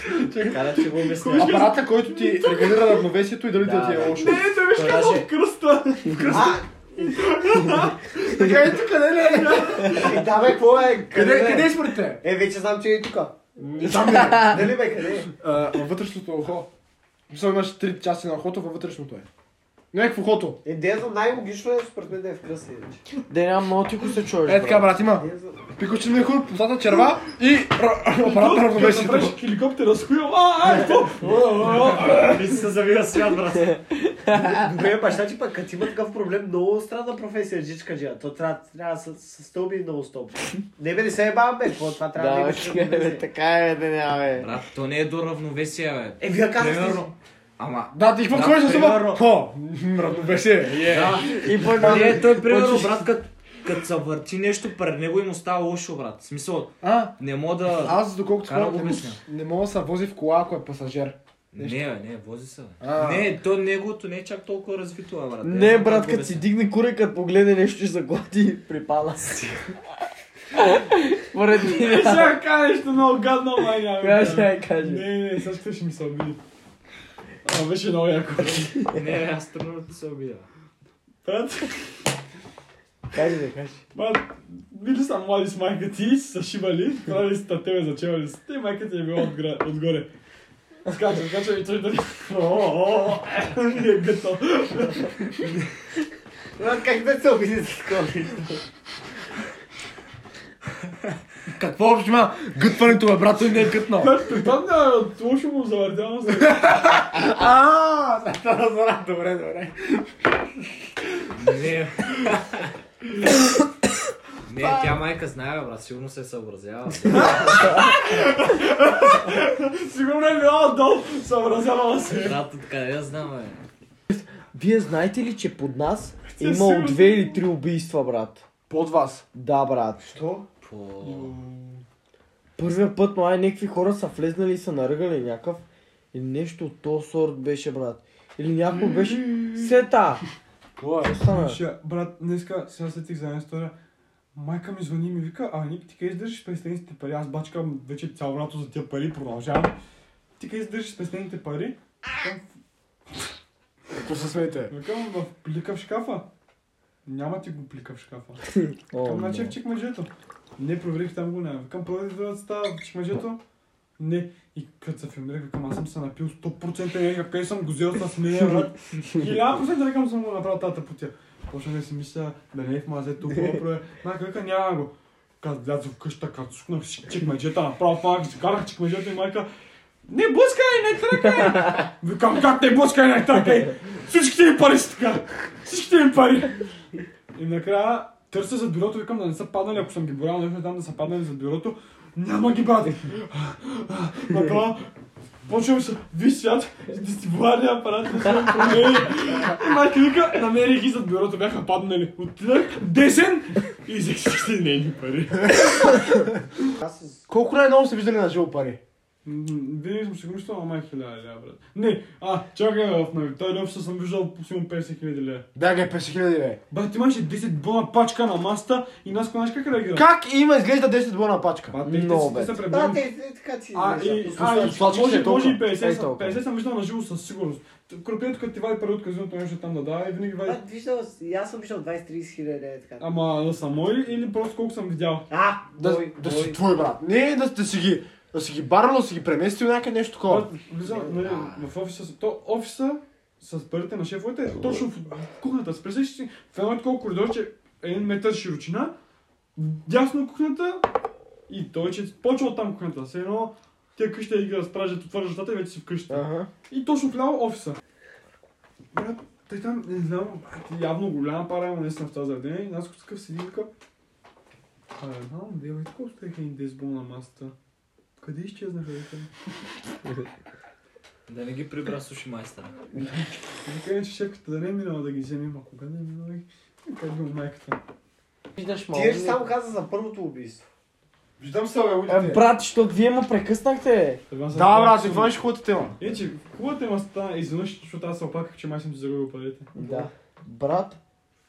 Така да ще го обясня. Апарата, който ти регулира равновесието и дали да Да, ти е да. лошо. Не, той беше Той казал даже- в кръста. А, Така е тук, не, не, не. и да бе, какво е? Къде, бе? къде е смъртта? е? Е, вече знам, че е тук. Не знам ли? Дали бе, къде е? А, във вътрешното ухо. Мисля, имаш 3 части на ухото, във вътрешното е. Не е в ухото. Е, дезо най-логично е според мен да е в кръста иначе. да няма много тихо се чуеш, Е така, брат, има. Дезо. Пикочен мехур, позата черва и ра- апарат на равновесието. Направиш хеликоптер, разхуял. А, ай, какво? Ами И се завива свят, брат. Добре, баща ти пък, като има такъв проблем, много странна професия, жичка жия. То трябва, трябва да се се стълби много стоп. Не бе, не се ебавам, бе, какво това трябва да Да, бе, имаш бе, равновесие. така е, бе, да няма, бе. Брат, то не е до равновесие, бе. Е, вие казвате, Примерно. Ама, Да, ти какво е Да, ходиш на сума? примерно. Хо, м, равновесие. Е. да, И по Не, той примерно, брат, като като се върти нещо пред него и му става лошо, брат. В смисъл, А, не мога да... аз доколкото Кара спомням, го не мога- мисля. не мога да се вози в кола, ако е пасажер. нещо. Не, бе, не, вози се, бе. А. Не, то неговото не е чак толкова развито, бе, брат. Не, брат, като като си дигне куре, като погледне нещо, ще заглати и припала си. Поред Е, мен. Ще кажа нещо много гадно, май няма. Кога ще я каже? Не, не, сега ще- ще ми се обиди. А, беше много яко. Не, бе, аз тръгнал да се обидя. Брат, Каже да каже. брат, били са млади с майка ти, и са шибали, правили са тебе, зачевали са. Те майка ти е била отгра- отгоре. Скача, скача и той да... О, о, о, ми е гъто. брат, как да се обиди за такова нещо? Какво общо има гътването, бе, брат, той не е гътно. Брат, припадна от е лошо му завъртявам се. А, да, да, разбрах, добре, добре. Не. Не, тя майка знае, бе, брат, сигурно се е съобразява. Сигурно е била отдолу, съобразявала се. Брат, откъде я знам, бе. Вие знаете ли, че под нас е Със имало сигурност. две или три убийства, брат? Под вас. Да, брат. Що? По... Първия път, май, някакви хора са влезнали и са наръгали някакъв. Или нещо от този сорт беше, брат. Или някой беше... Сета! Какво стана? Слушай, брат, днеска сега сетих за една история. Майка ми звъни и ми вика, а Ник, ти къде издържиш пестените пари? Аз бачкам вече цяло лято за тия пари, продължавам. Ти къде издържиш пестените пари? Какво се смеете? Викам в плика в шкафа. Няма ти го плика в шкафа. О, Към не. наче в чекмеджето. Не проверих там го няма. Викам първо да става в чекмеджето. Не. И като се филмирах, викам, аз съм се напил 100% е, къде съм го взел с нея, е, брат. Хиляда процента викам, съм го направил тази путя. Почнах да си мисля, да не е в мазе, тук го правя. Майка вика, няма го. Като влязох в къща, като сукнах си чекмеджета, направо фанах, закарах чекмеджето и майка, не блъскай, не тръкай! Викам, как не блъскай, не тръкай! Всичките ми пари са така! Всичките ми пари! И накрая търся за бюрото, викам да не са паднали, ако съм ги борял нещо там да са паднали за бюрото. Няма ги брате! Направо почвам се, виж свят, с дестибуларния апарат не съм променил. И майка вика, намерих ги зад бюрото, бяха паднали. Отидах, десен и взех всичките нейни е пари. Аз с- Колко най-много са виждали на живо пари? М, Винаги съм сигурен, че това май е 1000 лева, брат. Не, а, чакай бе, в нави. Той общо съм виждал по сигурно 50 000 лева. Да, га е 50 000 бе. Брат, ти имаше 10 бона пачка на маста и нас знаеш как реагира. Как има изглежда 10 бона пачка? Брат, те Много ще бе. се Да, преборим. те, те е, така си А, изглежда. и, а, и, сладките може, е толкова. може и 50, Е, съм- толкова. 50 съм виждал на живо със сигурност. Крокето, като ти вади пари от казиното, нещо там да дава и винаги вади. Брат, виждал, и аз съм виждал 20-30 хиляди, е така. Ама само или, или просто колко съм видял? А, Да, мой, да мой. си твой брат. Не, да, да си ги да си ги барнал, да си ги преместил някъде нещо такова. Брат, Влизам, нали, в офиса, с- то офиса с парите на шефовете е точно в кухнята. С представиш си, в едно такова коридор, че един метър широчина, дясно кухнята и той, че почва от там кухнята. Все едно тия къща игра стражат, отварят вратата и вече си вкъщи. Ага. И точно вляво офиса. Брат, той там, не знам, брат, явно голяма пара има наистина в това заведение. И аз като такъв седи и вика, а, мам, дева, и така оставиха един десбол на масата. Къде изчезнаха? Вика, Да не ги прибра суши майстъра. вика е, че шефката да не е минала да ги вземе, ама кога да е минала? Как дума майката? Виждаш Ти вече само каза за първото убийство. Виждам се, бе, Е, лудите. брат, защото вие ме прекъснахте. Ева, съм Да, брат, съм- това беше хубавата тема. Е, че хубава тема стана е изведнъж, защото аз се оплаках, че май съм си загубил парите. Да. Брат,